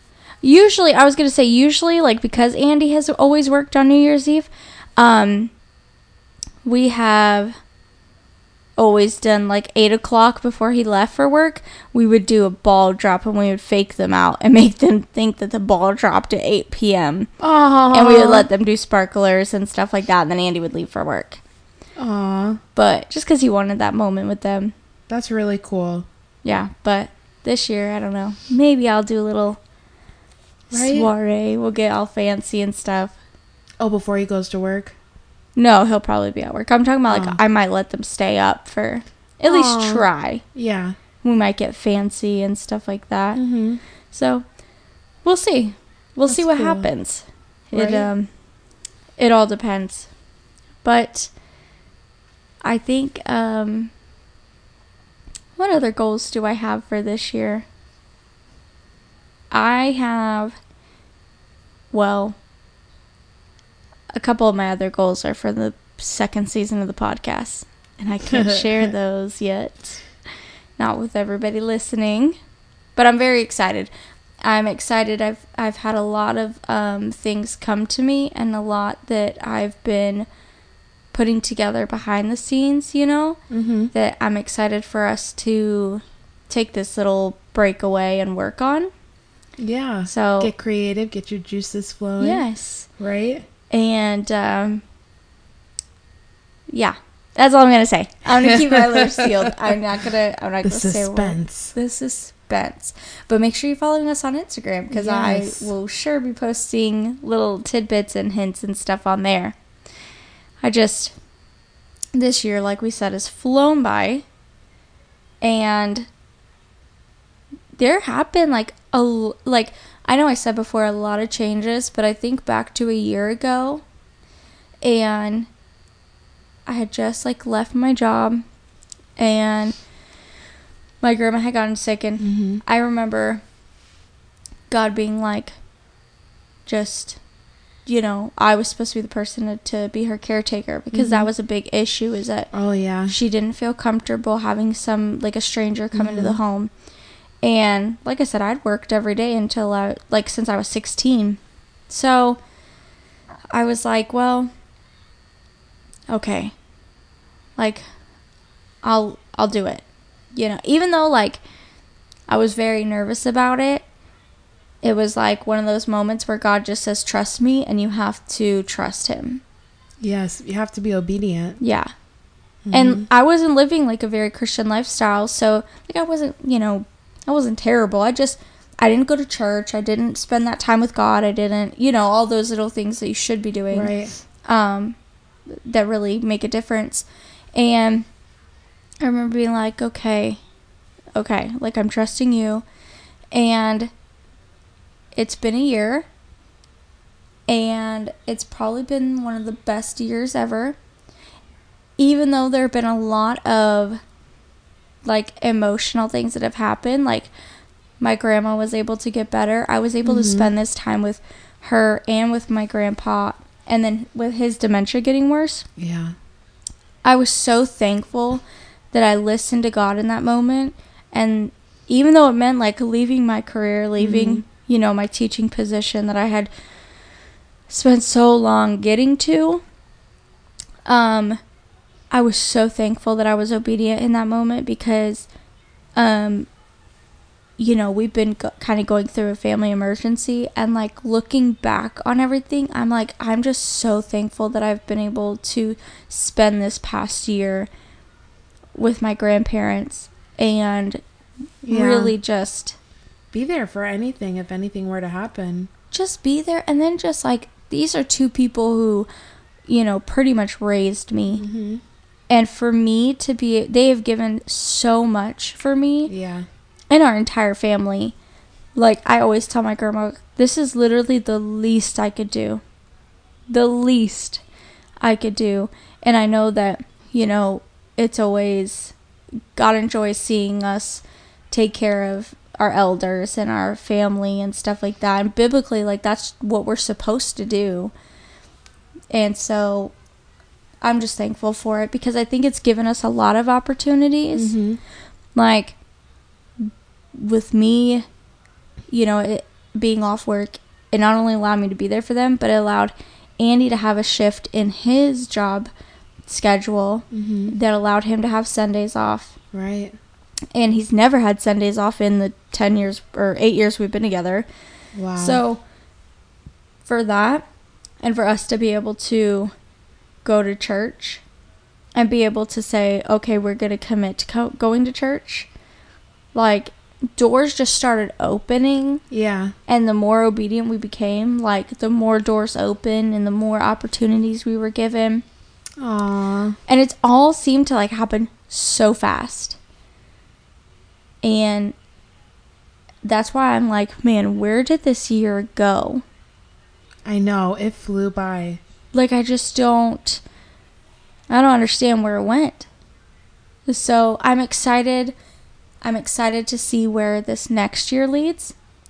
Usually, I was gonna say usually, like because Andy has always worked on New Year's Eve. Um, we have always done like eight o'clock before he left for work, we would do a ball drop and we would fake them out and make them think that the ball dropped at 8 p.m. Aww. And we would let them do sparklers and stuff like that. And then Andy would leave for work. Aww. But just because he wanted that moment with them. That's really cool. Yeah. But this year, I don't know. Maybe I'll do a little Right? soiree. We'll get all fancy and stuff. Oh, before he goes to work. No, he'll probably be at work. I'm talking about Oh. like I might let them stay up for at Aw. least try. Yeah. We might get fancy and stuff like that. Mm-hmm. So we'll see. We'll see what That's cool. happens. Right? It um it all depends. But I think um what other goals do I have for this year? I have well a couple of my other goals are for the second season of the podcast and I can't share those yet. Not with everybody listening but I'm very excited. I'm excited. I've I've had a lot of um, things come to me, and a lot that I've been putting together behind the scenes. You know Mm-hmm. that I'm excited for us to take this little break away and work on. Yeah. So get creative. Get your juices flowing. yes, Right. and um, yeah, that's all I'm gonna say. I'm gonna keep my lips sealed. I'm not gonna. I'm not The gonna say a word. suspense. the suspense. But make sure you're following us on Instagram because Yes. I will sure be posting little tidbits and hints and stuff on there. I just, this year, like we said, has flown by. And there have been like a, l- like, I know I said before a lot of changes, but I think back to a year ago and I had just like left my job and my grandma had gotten sick and Mm-hmm. I remember God being like, just, you know, I was supposed to be the person to, to be her caretaker because that was a big issue is that Oh yeah. she didn't feel comfortable having some, like a stranger come into the home. And like I said, I'd worked every day until I, like, since I was 16. So I was like, well, okay. Like, I'll, I'll do it. You know, even though, like, I was very nervous about it. It was like one of those moments where God just says, trust me, and you have to trust Him. Yes. You have to be obedient. Yeah. Mm-hmm. And I wasn't living like a very Christian lifestyle, so like I wasn't, you know, I wasn't terrible. I just I didn't go to church. I didn't spend that time with God. I didn't, you know, all those little things that you should be doing Mm-hmm. Right. um, that really make a difference. And I remember being like, okay, okay, like I'm trusting you. And it's been a year, and it's probably been one of the best years ever. Even though there have been a lot of like emotional things that have happened, like my grandma was able to get better. I was able to spend this time with her and with my grandpa, and then with his dementia getting worse. Yeah. I was so thankful that I listened to God in that moment. And even though it meant like leaving my career, leaving, you know, my teaching position that I had spent so long getting to, um, I was so thankful that I was obedient in that moment because, um, you know, we've been go- kind of going through a family emergency, and like looking back on everything, I'm like, I'm just so thankful that I've been able to spend this past year with my grandparents and Yeah. really just be there for anything if anything were to happen. just be there and then just like these are two people who you know pretty much raised me Mhm. and for me to be they have given so much for me Yeah. and our entire family. Like I always tell my grandma, this is literally the least I could do. The least I could do. And I know that, you know, it's always God enjoys seeing us take care of our elders and our family and stuff like that. And biblically, like that's what we're supposed to do. And so I'm just thankful for it because I think it's given us a lot of opportunities Mhm. like with me you know it, being off work it not only allowed me to be there for them but it allowed andy to have a shift in his job schedule that allowed him to have Sundays off. Right. And he's never had Sundays off in the 10 years or 8 years we've been together. Wow. So for that and for us to be able to go to church and be able to say, okay, we're going to commit to co- going to church, like doors just started opening. yeah. And the more obedient we became, like the more doors open and the more opportunities we were given. Aw. And it's all seemed to like happen so fast. And that's why I'm like, man, where did this year go? I know it flew by. like I just don't I don't understand where it went. So I'm excited I'm excited to see where this next year leads